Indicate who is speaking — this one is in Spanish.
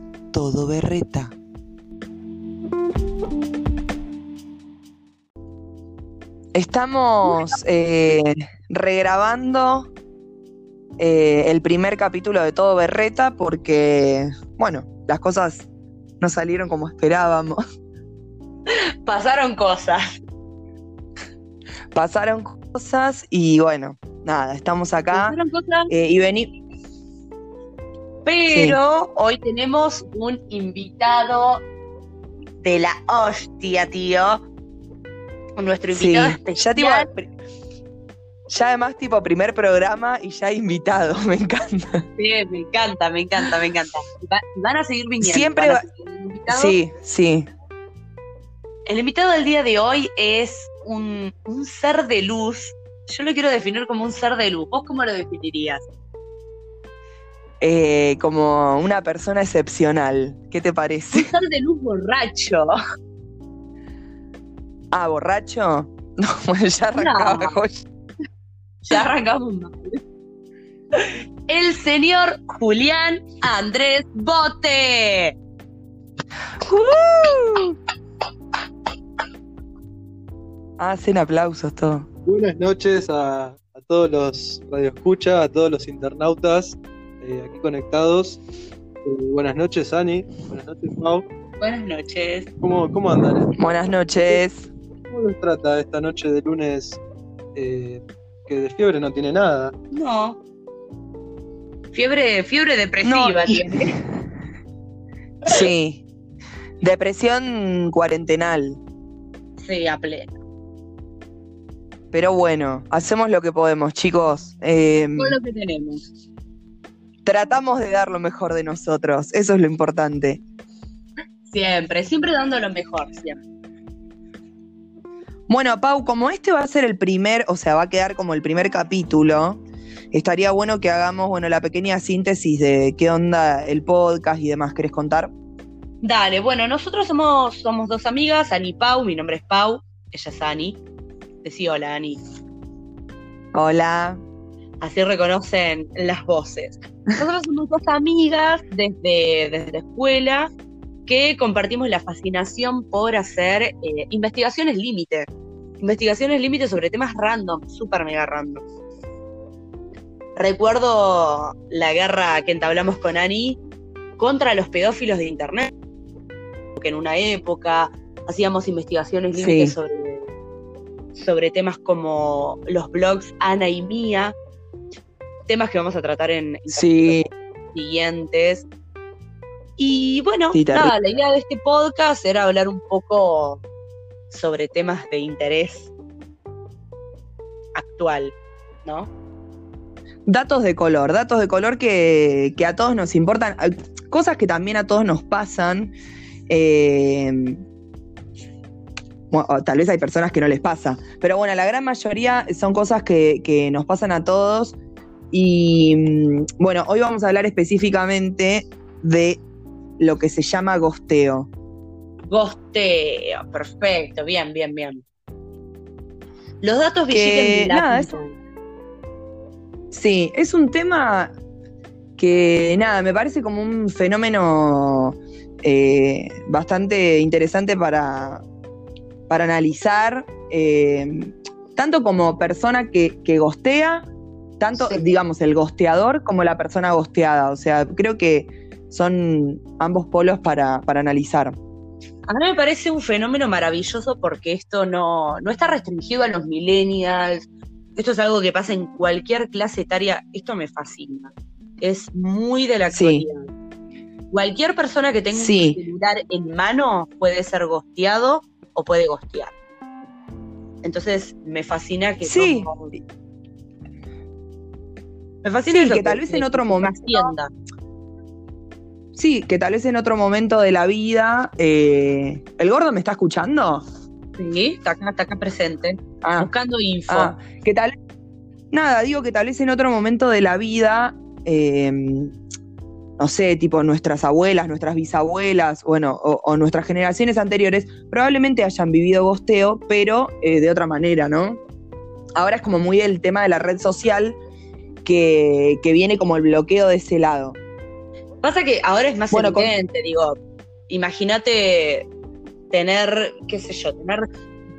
Speaker 1: Todo Berreta. Estamos eh, regrabando eh, el primer capítulo de Todo Berreta porque, bueno, las cosas no salieron como esperábamos.
Speaker 2: Pasaron cosas.
Speaker 1: Pasaron cosas y bueno, nada, estamos acá
Speaker 2: Pasaron cosas,
Speaker 1: eh, y vení.
Speaker 2: Pero hoy tenemos un invitado de la hostia, tío. Nuestro
Speaker 1: Sí,
Speaker 2: invitado
Speaker 1: ya, tipo,
Speaker 2: especial.
Speaker 1: pri- ya además tipo primer programa y ya invitado, me encanta.
Speaker 2: Sí, me encanta, me encanta, me encanta. Va- van a seguir viniendo.
Speaker 1: Siempre va-
Speaker 2: seguir.
Speaker 1: Sí, sí.
Speaker 2: El invitado del día de hoy es un, un ser de luz. Yo lo quiero definir como un ser de luz. ¿Vos cómo lo definirías?
Speaker 1: Eh, como una persona excepcional. ¿Qué te parece?
Speaker 2: Un ser de luz borracho.
Speaker 1: Ah, borracho. No, bueno, ya arrancaba.
Speaker 2: No.
Speaker 1: joya.
Speaker 2: Ya arrancamos mal. El señor Julián Andrés Bote.
Speaker 1: ¡Uh! Hacen aplausos todo.
Speaker 3: Buenas noches a, a todos los radioescucha, a todos los internautas eh, aquí conectados. Eh, buenas noches, Ani. Buenas noches, Mau.
Speaker 2: Buenas noches.
Speaker 3: ¿Cómo, cómo andan?
Speaker 1: Buenas noches.
Speaker 3: ¿Cómo les trata esta noche de lunes eh, que de fiebre no tiene nada?
Speaker 2: No. Fiebre, fiebre depresiva
Speaker 1: No,
Speaker 2: tiene.
Speaker 1: Sí. Depresión cuarentenal.
Speaker 2: Sí, a pleno.
Speaker 1: Pero bueno, hacemos lo que podemos, chicos. Eh,
Speaker 2: Con lo que tenemos.
Speaker 1: Tratamos de dar lo mejor de nosotros. Eso es lo importante.
Speaker 2: Siempre, siempre dando lo mejor, siempre.
Speaker 1: Bueno, Pau, como este va a ser el primer, o sea, va a quedar como el primer capítulo, estaría bueno que hagamos, bueno, la pequeña síntesis de qué onda el podcast y demás. ¿Querés contar?
Speaker 2: Dale, bueno, nosotros somos, somos dos amigas, Ani y Pau, mi nombre es Pau, ella es Ani. Decí hola, Ani.
Speaker 1: Hola.
Speaker 2: Así reconocen las voces. Nosotros somos dos amigas desde, desde la escuela que compartimos la fascinación por hacer eh, investigaciones límite. Investigaciones límite sobre temas random, súper mega random. Recuerdo la guerra que entablamos con Ani contra los pedófilos de internet, que en una época hacíamos investigaciones límite
Speaker 1: Sí.
Speaker 2: sobre, sobre temas como los blogs Ana y Mía, temas que vamos a tratar en, en
Speaker 1: Sí,
Speaker 2: capítulos siguientes. Y bueno,
Speaker 1: Sí,
Speaker 2: nada, la idea de este podcast era hablar un poco sobre temas de interés actual, ¿no?
Speaker 1: datos de color, datos de color que, que a todos nos importan, cosas que también a todos nos pasan. eh, bueno, tal vez hay personas que no les pasa, pero bueno, la gran mayoría son cosas que, que nos pasan a todos. Y mm, bueno, hoy vamos a hablar específicamente de lo que se llama gosteo.
Speaker 2: Gosteo, perfecto, bien, bien, bien. Los datos
Speaker 1: Que, nada, es- Sí, es un tema que, nada, me parece como un fenómeno eh, bastante interesante para, para analizar, eh, tanto como persona que, que gostea, tanto,
Speaker 2: Sí.
Speaker 1: digamos, el gosteador como la persona gosteada. O sea, creo que son ambos polos para, para analizar.
Speaker 2: A mí me parece un fenómeno maravilloso porque esto no, no está restringido a los millennials. Esto es algo que pasa en cualquier clase etaria. Esto me fascina. Es muy de la
Speaker 1: Sí.
Speaker 2: actualidad. Cualquier persona que tenga
Speaker 1: Sí.
Speaker 2: un celular en mano puede ser gosteado o puede gostear. Entonces me fascina que
Speaker 1: Sí.
Speaker 2: no- me fascina
Speaker 1: Sí, que tal vez en otro momento-. Sí, que tal vez en otro momento de la vida. eh, ¿El gordo me está escuchando?
Speaker 2: Sí, está acá, está acá presente.
Speaker 1: Ah.
Speaker 2: Buscando info.
Speaker 1: Ah, que tal nada, digo que tal vez en otro momento de la vida, eh, no sé, tipo nuestras abuelas, nuestras bisabuelas, bueno, o, o nuestras generaciones anteriores, probablemente hayan vivido gosteo, pero eh, de otra manera, ¿no? Ahora es como muy el tema de la red social que, que viene como el bloqueo de ese lado.
Speaker 2: Pasa que ahora es más
Speaker 1: Bueno, con-
Speaker 2: evidente, digo, imagínate tener, qué sé yo, tener